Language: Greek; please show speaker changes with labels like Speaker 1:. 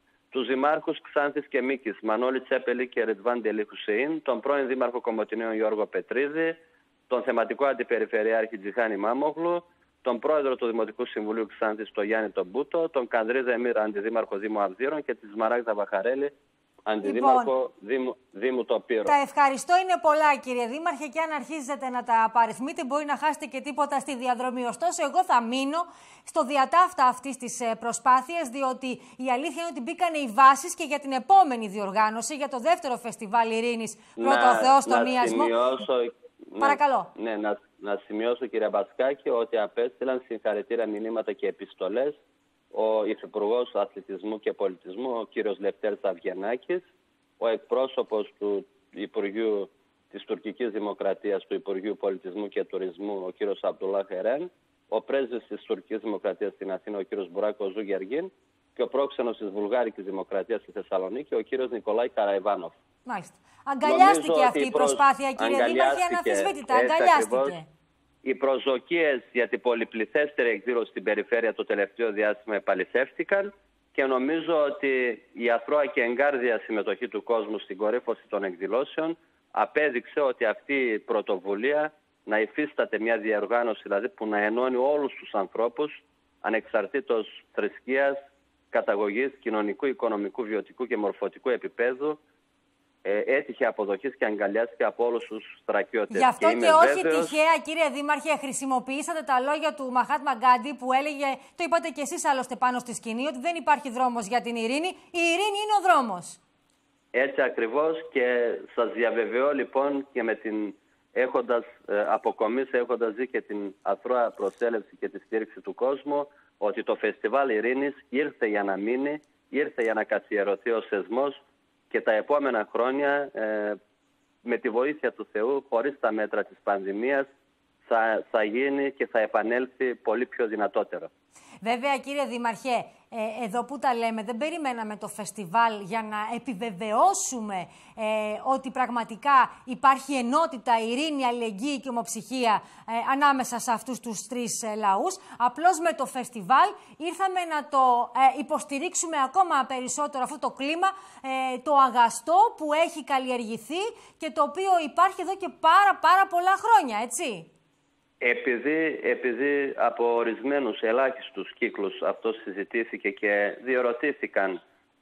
Speaker 1: τους Δημάρχους Ξάνθης και Μίκης, Μανώλη Τσέπελη και Ρετβάν Ντελή Χουσέιν, τον πρώην Δήμαρχο Κομωτινέων Γιώργο Πετρίδη, τον θεματικό αντιπεριφερειάρχη Τζιχάνη Μάμογλου, τον πρόεδρο του Δημοτικού Συμβουλίου Ξάνθης, τον Γιάννη Τομπούτο, τον Κανδρίζα Εμμύρα, αντιδήμαρχο Δήμου Αυδείρων και τη Μαράγδα Βαχαρέλη, αντιδήμαρχο λοιπόν, Δήμου, Δήμου Τοπύρου.
Speaker 2: Τα ευχαριστώ είναι πολλά κύριε Δήμαρχε και αν αρχίζετε να τα απαριθμείτε μπορεί να χάσετε και τίποτα στη διαδρομή. Ωστόσο εγώ θα μείνω στο διατάφτα αυτής της ε, προσπάθειας, διότι η αλήθεια είναι ότι μπήκαν οι βάσεις και για την επόμενη διοργάνωση, για το δεύτερο φεστιβάλ Ειρήνης Πρώτο Θεός στον Ιασμό.
Speaker 1: Ναι, Παρακαλώ. Ναι, να, να σημειώσω κύριε Μπασκάκη ότι απέστειλαν συγχαρητήρια μηνύματα και επιστολές ο Υφυπουργός Αθλητισμού και Πολιτισμού, ο κύριος Λευτέρης Αυγενάκης, ο εκπρόσωπος του Υπουργείου της Τουρκικής Δημοκρατίας, του Υπουργείου Πολιτισμού και Τουρισμού, ο κύριος Αμπτουλά Χερέν, ο πρέσβης της Τουρκικής Δημοκρατίας στην Αθήνα, ο κύριος Μπουράκο Ζούγεργίν και ο πρόξενος της Βουλγάρικης Δημοκρατίας στη Θεσσαλονίκη, ο κύριος Νικολάη Καραϊβάνοφ.
Speaker 2: Μάλιστα. Αγκαλιάστηκε αυτή η προσπάθεια, κύριε Δήμαρχε, αναφισβήτητα. Αγκαλιάστηκε.
Speaker 1: Οι προσδοκίες για την πολυπληθέστερη εκδήλωση στην περιφέρεια το τελευταίο διάστημα επαληθεύτηκαν και νομίζω ότι η αθρώα και εγκάρδια συμμετοχή του κόσμου στην κορύφωση των εκδηλώσεων απέδειξε ότι αυτή η πρωτοβουλία να υφίσταται μια διοργάνωση δηλαδή που να ενώνει όλους τους ανθρώπους ανεξαρτήτως θρησκείας, καταγωγής, κοινωνικού, οικονομικού, βιωτικού και μορφωτικού επίπεδου ε, έτυχε αποδοχής και αγκαλιάστηκε από όλους τους στρατιώτες.
Speaker 2: Γι' αυτό και, και όχι τυχαία, κύριε Δήμαρχε, χρησιμοποιήσατε τα λόγια του Μαχάτ Μαγκάντι που έλεγε, το είπατε κι εσείς άλλωστε πάνω στη σκηνή, ότι δεν υπάρχει δρόμος για την ειρήνη. Η ειρήνη είναι ο δρόμος.
Speaker 1: Έτσι ακριβώς και σας διαβεβαιώ λοιπόν και με την έχοντας ε, αποκομίσει, έχοντας δει και την αθρώα προσέλευση και τη στήριξη του κόσμου, ότι το Φεστιβάλ Ειρήνης ήρθε για να μείνει, ήρθε για να καθιερωθεί ο σεσμός και τα επόμενα χρόνια ε, με τη βοήθεια του Θεού, χωρίς τα μέτρα της πανδημίας, θα, θα γίνει και θα επανέλθει πολύ πιο δυνατότερο.
Speaker 2: Βέβαια, κύριε Δήμαρχε, ε, εδώ που τα λέμε, δεν περιμέναμε το φεστιβάλ για να επιβεβαιώσουμε ε, ότι πραγματικά υπάρχει ενότητα, ειρήνη, αλληλεγγύη και ομοψυχία ε, ανάμεσα σε αυτούς τους τρεις ε, λαούς. Απλώς με το φεστιβάλ ήρθαμε να το υποστηρίξουμε ακόμα περισσότερο αυτό το κλίμα, το αγαστό που έχει καλλιεργηθεί και το οποίο υπάρχει εδώ και πάρα πάρα πολλά χρόνια, έτσι.
Speaker 1: Επειδή, επειδή από ορισμένους ελάχιστους κύκλους αυτό συζητήθηκε και διορωτήθηκαν